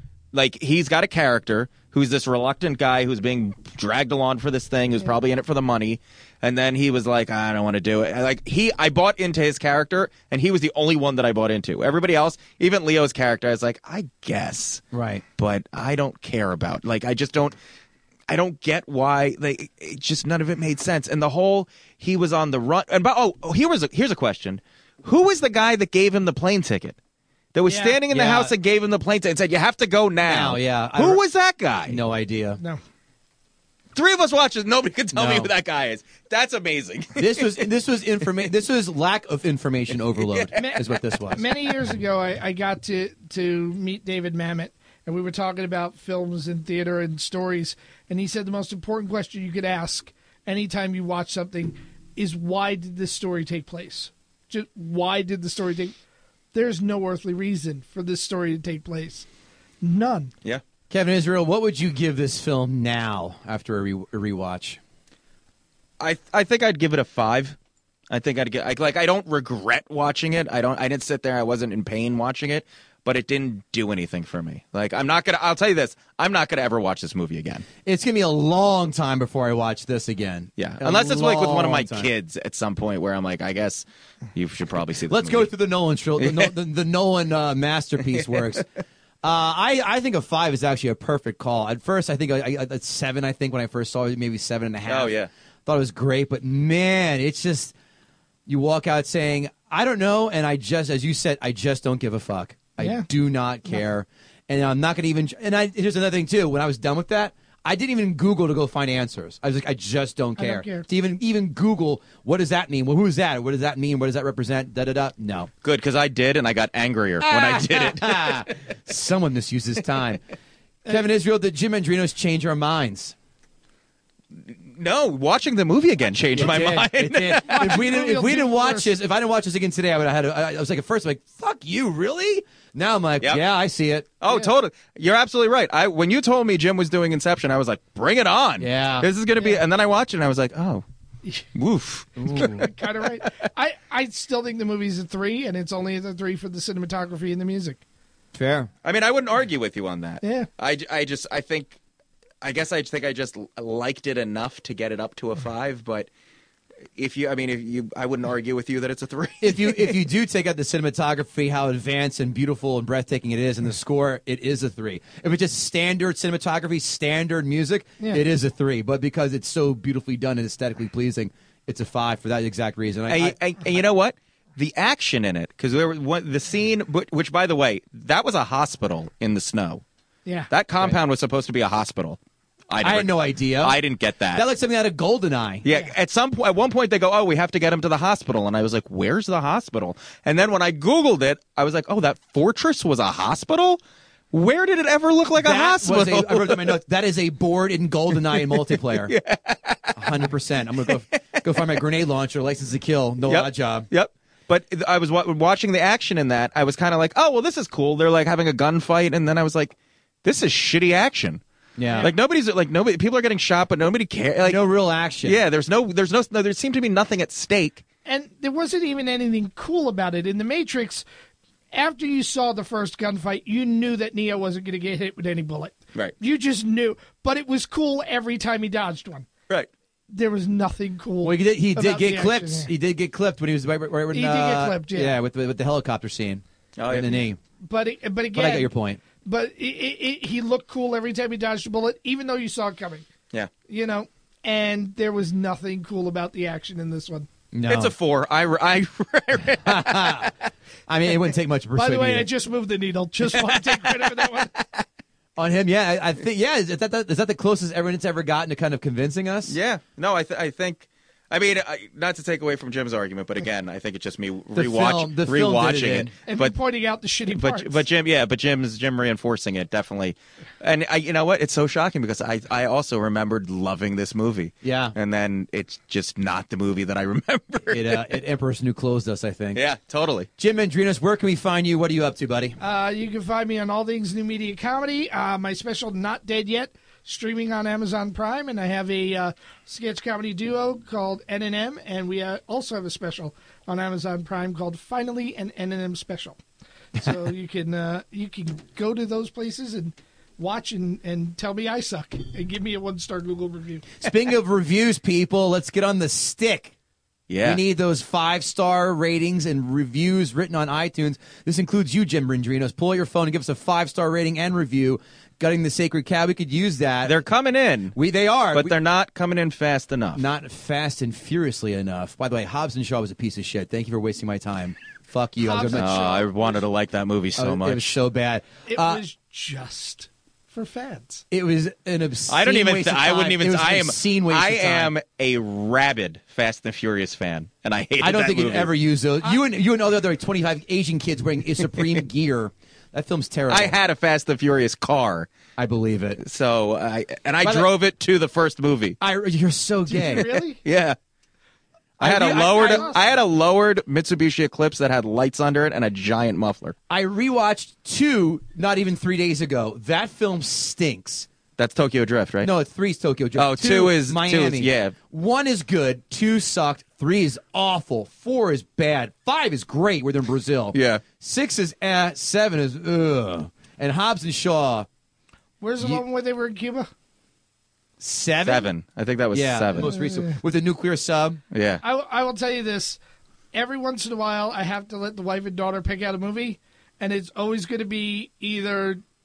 Like he's got a character who's this reluctant guy who's being dragged along for this thing who's probably in it for the money, and then he was like, I don't want to do it. And, Like he, I bought into his character, and he was the only one that I bought into. Everybody else, even Leo's character, I was like, I guess Right. but I don't care about. Like I just don't I don't get why they it just none of it made sense. And the whole he was on the run and but oh, oh, here was a here's a question. Who was the guy that gave him the plane ticket? That was Yeah. standing in the Yeah. house and gave him the plane ticket and said, You have to go now. Now, yeah. I Who re- was that guy? No idea. No. Three of us watches, nobody could tell me No. who that guy is. That's amazing. This was this was information. This was lack of information overload. Is what this was. Many years ago, I, I got to, to meet David Mamet, and we were talking about films and theater and stories. And he said the most important question you could ask anytime you watch something is why did this story take place? Just why did the story take? There's no earthly reason for this story to take place. None. yeah. Kevin Israel, what would you give this film now after a, re- a rewatch? I I think I'd give it a five. I think I'd get I, like I don't regret watching it. I don't. I didn't sit there. I wasn't in pain watching it, but it didn't do anything for me. Like I'm not gonna. I'll tell you this. I'm not gonna ever watch this movie again. It's gonna be a long time before I watch this again. Yeah, A unless it's like with one of my long time. kids at some point where I'm like, I guess you should probably see. This Let's go movie. through the Nolan tril- the, Nol- the, the Nolan uh, masterpiece works. Uh, I I think a five is actually a perfect call. At first, I think I, I, a seven. I think when I first saw it, maybe seven and a half. Oh, yeah. thought it was great, but man, it's just you walk out saying I don't know, and I just as you said, I just don't give a fuck. I Yeah. do not care, and I'm not gonna even. And I here's another thing too. When I was done with that. I didn't even Google to go find answers. I was like, I just don't I care. don't care. To even even Google, what does that mean? Well, who's that? What does that mean? What does that represent? Da da da. No. Good because I did, and I got angrier when I did it. Someone misuses time. Kevin Israel, did Jim Andrinos change our minds? No, watching the movie again changed my It did. mind. It did. If we didn't, if we didn't watch Worse. this, if I didn't watch this again today, I would have had. A, I I was like at first, I'm like, "Fuck you, really?" Now I'm like, Yep. "Yeah, I see it." Oh, totally. You're absolutely right. I when you told me Jim was doing Inception, I was like, "Bring it on!" Yeah. this is gonna be. And then I watched it, and I was like, "Oh, Woof. kind of right. I, I still think the movie's a three, and it's only a three for the cinematography and the music. Fair. I mean, I wouldn't argue with you on that. Yeah. I, j- I just, I think, I guess I think I just l- liked it enough to get it up to a five, but if you, I mean, if you, I wouldn't argue with you that it's a three. If you if you do take out the cinematography, how advanced and beautiful and breathtaking it is, and the score, it is a three. If it's just standard cinematography, standard music, Yeah. it is a three. But because it's so beautifully done and aesthetically pleasing, it's a five for that exact reason. I, and, I- and- and you know what? The action in it, because there was one, the scene, but- which by the way, that was a hospital in the snow. Yeah. That compound was supposed to be a hospital. I, I had no idea. I didn't get that. that looks something out of Goldeneye. yeah, at some point, at one point they go, "Oh, we have to get him to the hospital," and I was like, "Where's the hospital?" And then when I googled it, I was like, "Oh, that fortress was a hospital. Where did it ever look like a That was hospital?" a- I wrote down my notes. That is a board in Goldeneye in multiplayer. hundred percent. I'm gonna go go find my grenade launcher, license to kill, no Yep. odd job. Yep. But I was wa- watching the action in that. I was kind of like, oh well, this is cool. They're like having a gunfight, and then I was like, this is shitty action. Yeah. Like nobody's like nobody. People are getting shot, but nobody cares. Like no real action. yeah, there's no there's no, no there seemed to be nothing at stake. and there wasn't even anything cool about it in the matrix after you saw the first gunfight you knew that neo wasn't going to get hit with any bullet Right. you just knew but it was cool every time he dodged one Right. there was nothing cool Well, he did. He did about the get action, clipped. yeah. He did get clipped when he was right. right when, He did get uh, clipped, yeah. with the, with the helicopter scene. Oh, in yeah. the knee. but it, but again But I get your point. but it, it, it, he looked cool every time he dodged a bullet even though you saw it coming Yeah. you know and there was nothing cool about the action in this one No, It's a four. I, I I mean, it wouldn't take much. by the way, I just moved the needle. Just want to take credit for that one. on him, yeah, I, I think, yeah, is that, that is that the closest everyone's ever gotten to kind of convincing us? yeah. No, I th- I think. I mean, I, not to take away from Jim's argument, but again, I think it's just me rewatch, film- the film rewatching did it in. it. And But pointing out the shitty parts. But but Jim, yeah, but Jim's Jim reinforcing it definitely, and I, you know what? It's so shocking because I I also remembered loving this movie. Yeah. and then it's just not the movie that I remember. It, uh, it Empress New Closed Us, I think. yeah, totally. Jim Andrinos, where can we find you? What are you up to, buddy? Uh, you can find me on all things new media comedy. Uh, my special, Not Dead Yet, streaming on Amazon Prime, and I have a uh, sketch comedy duo called N and M, and we uh, also have a special on Amazon Prime called Finally an N and M Special. So you can uh, you can go to those places and watch and, and tell me I suck and give me a one star Google review. Speaking of reviews, people, let's get on the stick. Yeah, We need those five star ratings and reviews written on iTunes. This includes you, Jim Brindrinos. Pull out your phone and give us a five star rating and review. Gutting the sacred cow, we could use that. they're coming in, we they are, but We- they're not coming in fast enough. not fast and furiously enough. By the way, Hobbs and Shaw was a piece of shit. Thank you for wasting my time. Fuck you. I was Hobbs gonna- and Oh, I wanted to like that movie so Oh, much. It was so bad. It Uh, was just for fans. it was an obscene. I don't even. Waste th- of I time. wouldn't It even. was I an am. Obscene waste I of am time. a rabid Fast and Furious fan, and I hate. I don't that think movie. you'd ever use those. you and you and all the other like, twenty five Asian kids wearing Supreme gear. That film's terrible. I had a Fast and Furious car, I believe it. so I and I By the- drove it to the first movie. I, you're so gay. Really? Yeah. I had a re- I- lowered I, I- had a lowered Mitsubishi Eclipse that had lights under it and a giant muffler. I rewatched two not even three days ago. That film stinks. That's Tokyo Drift, right? No, it's three's Tokyo Oh, Drift. two is- two is- Miami. yeah. One is good. Two sucked. Three is awful. Four is bad. Five is great. We're in Brazil. Yeah. Six is eh. Seven is ugh. And Hobbs and Shaw Where's the one where they were in Cuba? seven. seven. I think that was Yeah, seven. most recent with the nuclear sub. yeah. I, will- I will tell you this. Every once in a while, I have to let the wife and daughter pick out a movie, and it's always going to be either,